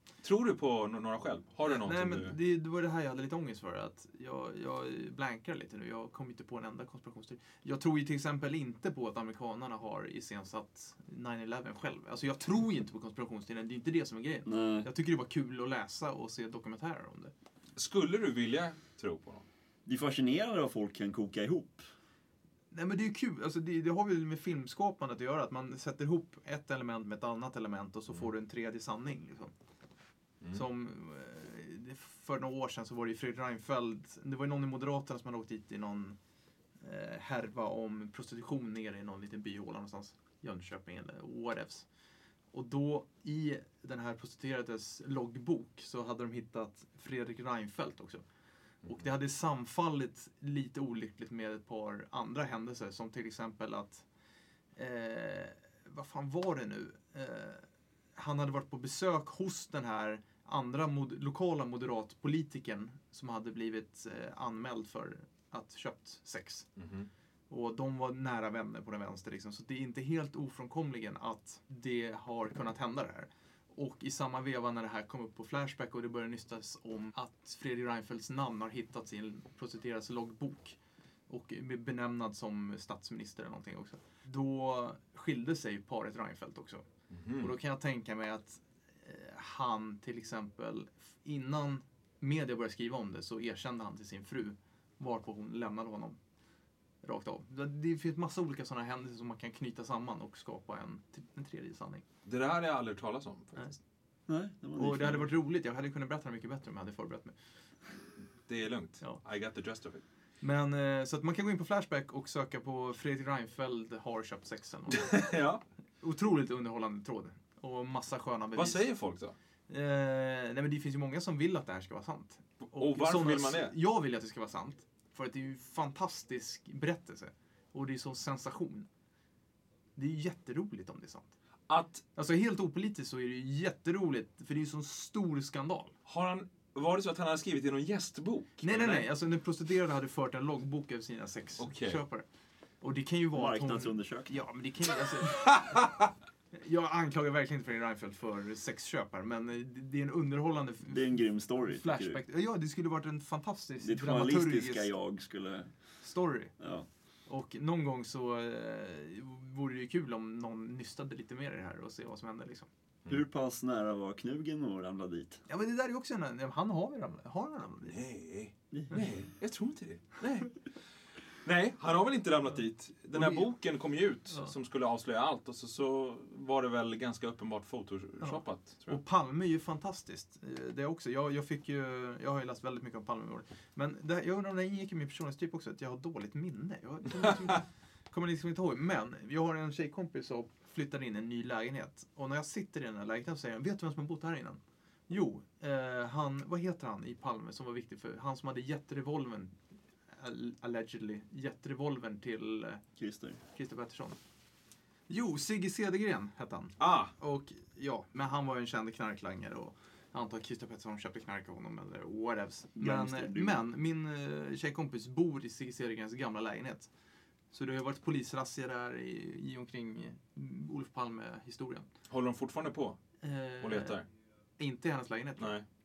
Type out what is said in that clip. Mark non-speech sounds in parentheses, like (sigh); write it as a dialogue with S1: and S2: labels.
S1: Tror du på nå- några själv? Har du någon
S2: Nej,
S1: som
S2: men
S1: du...
S2: det, det var det här jag hade lite ångest för. Att jag, jag blankar lite nu. Jag kommer inte på en enda konspirationsteori. Jag tror ju till exempel inte på att amerikanarna har iscensatt 9-11 själv. Alltså jag tror ju inte på konspirationsteorin. Det är inte det som är grejen.
S3: Nej.
S2: Jag tycker det var kul att läsa och se dokumentärer om det.
S1: Skulle du vilja tro på någon?
S3: Det är fascinerande vad folk kan koka ihop.
S2: Nej men det är ju kul. Alltså, det, det har väl med filmskapandet att göra. Att man sätter ihop ett element med ett annat element och
S1: Mm.
S2: så får du en tredje sanning. Liksom. Som eh, det- för några år sedan så var det ju Fredrik Reinfeldt. Det var ju någon i Moderaterna som hade åkt dit i någon eh, härva om prostitution nere i någon liten byhåla någonstans. Jönköping eller whatevs. Och då i den här prostituerades loggbok så hade de hittat Fredrik Reinfeldt också. Och det hade samfallit lite olyckligt med ett par andra händelser som till exempel att, eh, vad fan var det nu? Eh, han hade varit på besök hos den här andra mod- lokala moderatpolitikern som hade blivit eh, anmäld för att köpt sex.
S1: Mhm.
S2: Och de var nära vänner på den vänster liksom. Så det är inte helt ofrånkomligen att det har kunnat hända det här. Och i samma veva när det här kom upp på Flashback och det började nystas om att Fredrik Reinfeldts namn har hittats i en prostituerads loggbok. Och är benämnad som statsminister eller någonting också. Då skilde sig paret Reinfeldt också.
S1: Mhm.
S2: Och då kan jag tänka mig att eh, han till exempel, innan media började skriva om det så erkände han till sin fru varpå hon lämnade honom. Rakt av. Det- Det finns massa olika sådana händelser som man kan knyta samman och skapa en, en tredje sanning.
S1: Det där har jag aldrig hört talas om faktiskt.
S3: Nej, det
S1: Mm.
S3: var
S2: Och det hade
S3: nyfiken.
S2: varit roligt, jag hade kunnat berätta det mycket bättre om jag hade förberett mig.
S1: Det är lugnt.
S2: Ja.
S1: I got the gist
S2: (laughs)
S1: of it.
S2: Men eh, så att man kan gå in på Flashback och söka på Fredrik Reinfeldt har köpt
S1: (laughs)
S2: sex eller något.
S1: ja.
S2: Otroligt underhållande tråd. Och massa sköna bevis.
S1: Vad säger folk då?
S2: Eh, nej men det finns ju många som vill att det här ska vara sant.
S1: Och, varför
S2: sådana-
S1: vill man det?
S2: Jag vill att det ska vara sant. För att det är ju en fantastisk berättelse. Och det är sån sensation. Det är ju jätteroligt om det är sant.
S1: Att
S2: Alltså helt opolitiskt så är det ju jätteroligt, för det är ju en sån stor skandal.
S1: har han, var det så att han hade skrivit i någon gästbok?
S2: Nej, nej, nej. Alltså den prostituerade hade fört en loggbok över sina
S1: Okej.
S2: sexköpare. Och det kan ju vara att hon...
S3: Marknadsundersökning.
S2: Ja, men det kan ju... Alltså...
S1: (laughs)
S2: Jag anklagar verkligen inte Fredrik Reinfeldt för sexköpare, men det- det är en underhållande
S3: Det är en grym story. tycker du?
S2: Flashback. Ja, det skulle varit en fantastisk
S3: Ditt
S2: dramaturgisk
S3: journalistiska jag skulle...
S2: story.
S3: Ja.
S2: Och någon gång så eh, vore det ju kul om någon nystade lite mer i det här och se vad som händer. Liksom.
S3: Hur pass nära var knugen och ramla dit?
S2: Ja, men det där är ju också en... Han har väl ramlat? Har han ramlat? dit?
S1: Nej, nej, jag tror inte det. Nej. nej, han har väl inte ramlat dit. Den
S2: Och
S1: här
S2: det-
S1: boken kom ju ut
S2: Ja.
S1: som skulle avslöja allt och så, så var det väl ganska uppenbart photoshoppat. Tror jag.
S2: Och Palme är ju fantastiskt. eh, Det också. Jag, jag, fick ju, jag har ju läst väldigt mycket om Palme i år. Men det, jag undrar om det ingick i min personlighetstyp också, att jag har dåligt minne. Jag kommer liksom, inte- kommer liksom inte ihåg. Men jag har en tjejkompis som flyttade in i en ny lägenhet. Och när jag sitter i den här lägenheten så säger jag, vet du vem som har bott här innan? Jo, eh, han, vad heter han i Palme som var viktig för, han som hade gett revolvern, all- allegedly, gett revolvern till eh,
S3: Christer.
S2: Christer Pettersson. Jo, Sigge Cedergren hette han.
S1: Ah,
S2: Och ja, men han var ju en känd knarklangare och jag antar att Christer Pettersson köpte knark av honom eller whatevs. Men,
S3: Gangster, du.
S2: men min eh, tjejkompis bor i Sigge Cedergrens gamla lägenhet. Så det har ju varit polisrazzior där i, i omkring eh, Olof Palme-historien.
S1: håller de fortfarande på
S2: Eh,
S1: och letar?
S2: Inte i hennes lägenhet. tror jag.
S1: Nej.